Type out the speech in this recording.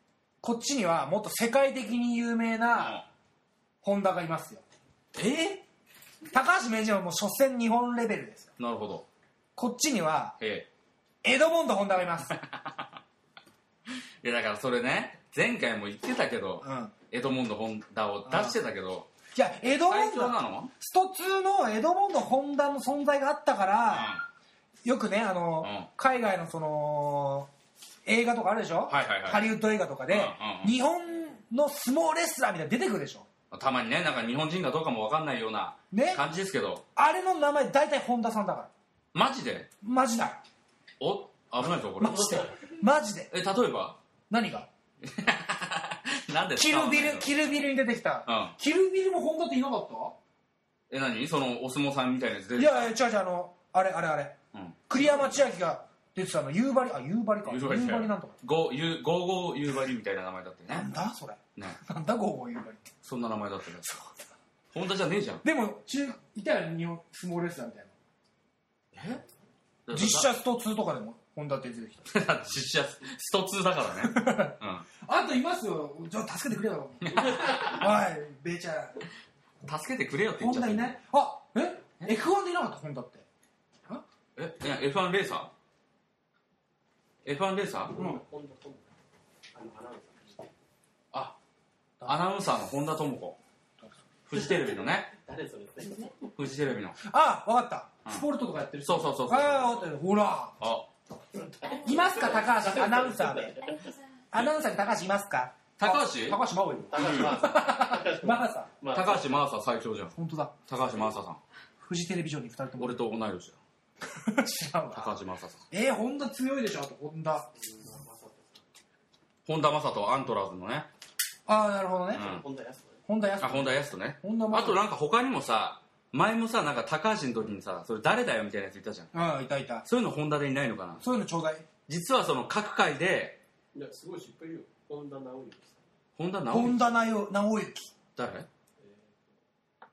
こっちにはもっと世界的に有名い、な本田がいますよえ高橋名人はもう所詮日本レベルですよなるほど。こっちにはえエドモンド本田がいます、え。いや、だからそれね、前回も言ってたけど、うん、エドモンド・ホンダを出してたけど、じゃあ江戸最門強なののスト2の江戸門のホンダの存在があったから、よくねあの、うん海外のその映画とかあるでしょ、はいはいはいハリウッド映画とかで、うんうんうん日本の相撲レスラーみたいなの出てくるでしょうんたまにねなんか日本人かどうかも分かんないようなね感じですけど、あれの名前大体本田さんだからマジでマジだお危ないぞこれマジでマジでえ例えば 何がなんでキルビルルキルビルに出てきた、うんキルビルも本田っていなかっえ何そのお相撲さんみたいなやつたでいやいや違う違うあのあれあれあれうん栗山千明が出てたの夕張あ夕張か夕夕張張なんとかゴーユーゴーゴー夕張みたいな名前だってなねんだそれねなんだゴーゴー夕張ってそんな名前だったね本田じゃねえじゃんでも中いたよ日本相撲レスラーみたいえな実写スト2とかでも本田って出てきた写 実写スト2だからね、 あといますよじゃあ助けてくれ よおいベイちゃんうん、助けてくれよって言っ本ちゃ田ったいないあえ F1 でいなかった本田ってえいや F1 レーサー F1 レーサー、うんあアナウンサーの本田智子フジテレビのね誰それ誰それフジテレビのあわかっうたんスポルトとかやってる人そうそうそうそうああ分かったよほらあいますか高橋アナウンサーで アナウンサーで高橋いますか高橋あ高橋真央よ高橋真麻さん真央さんまあ高橋真麻最強じゃん本当だ高橋真麻さんフジテレビ上に2人 とも俺と同い年だよ知らんわ高橋真麻さんえー、ホンダ強いでしょあとホンダ本田真人アントラーズのね、ああなるほどうね、ん、本田康ホンダ安あ本田康人ねホンダあとなんか他にもさ前もさなんか高橋の時にさそれ誰だよみたいなやついたじゃんうんいたいたそういうの本田でいないのかなそういうのちょうだい実はその各界で子いやすごい失敗よ本田直之本田直ホ樹ンダなよ直之誰